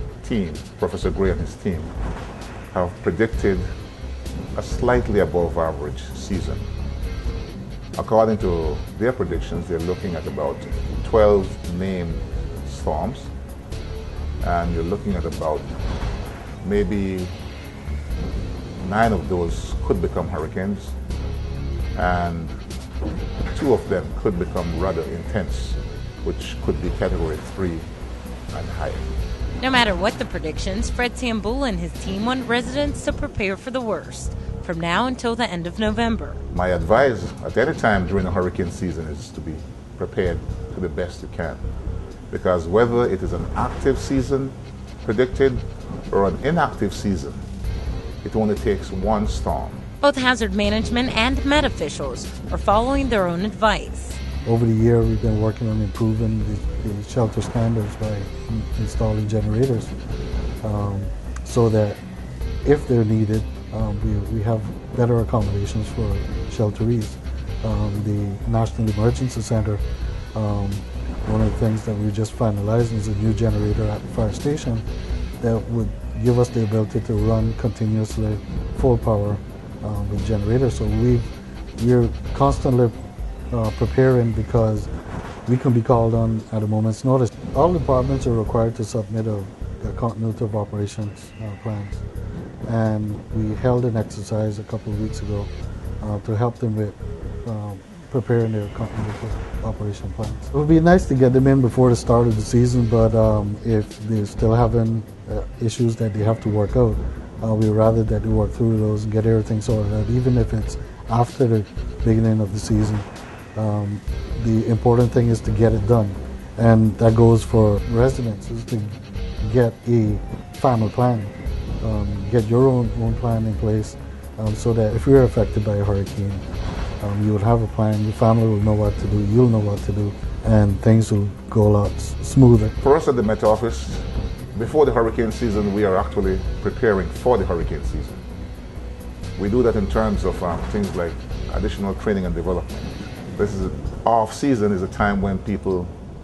team, Professor Gray and his team, have predicted a slightly above average season. According to their predictions, they're looking at about 12 named storms, and you're looking at about maybe nine of those could become hurricanes, and two of them could become rather intense, which could be category three and higher. No matter what the predictions, Fred Sambula and his team want residents to prepare for the worst from now until the end of November. My advice at any time during the hurricane season is to be prepared to the best you can. Because whether it is an active season predicted or an inactive season, it only takes one storm. Both hazard management and Met officials are following their own advice. Over the year, we've been working on improving the, the shelter standards by installing generators um, so that if they're needed, um, we, we have better accommodations for shelterees. Um, the National Emergency Center, um, one of the things that we just finalized is a new generator at the fire station that would give us the ability to run continuously full power uh, with generators. So we we're constantly uh, preparing because we can be called on at a moment's notice. All departments are required to submit a, a continuity of operations uh, plans. And we held an exercise a couple of weeks ago uh, to help them with um, preparing their continuity of operation plans. It would be nice to get them in before the start of the season, but um, if they're still having uh, issues that they have to work out, uh, we'd rather that they work through those and get everything sorted out, even if it's after the beginning of the season. Um, the important thing is to get it done. And that goes for residents, is to get a family plan. Um, get your own, own plan in place um, so that if you're affected by a hurricane, um, you will have a plan, your family will know what to do, you'll know what to do, and things will go a lot smoother. For us at the Met Office, before the hurricane season, we are actually preparing for the hurricane season. We do that in terms of um, things like additional training and development. This is off season is a time when people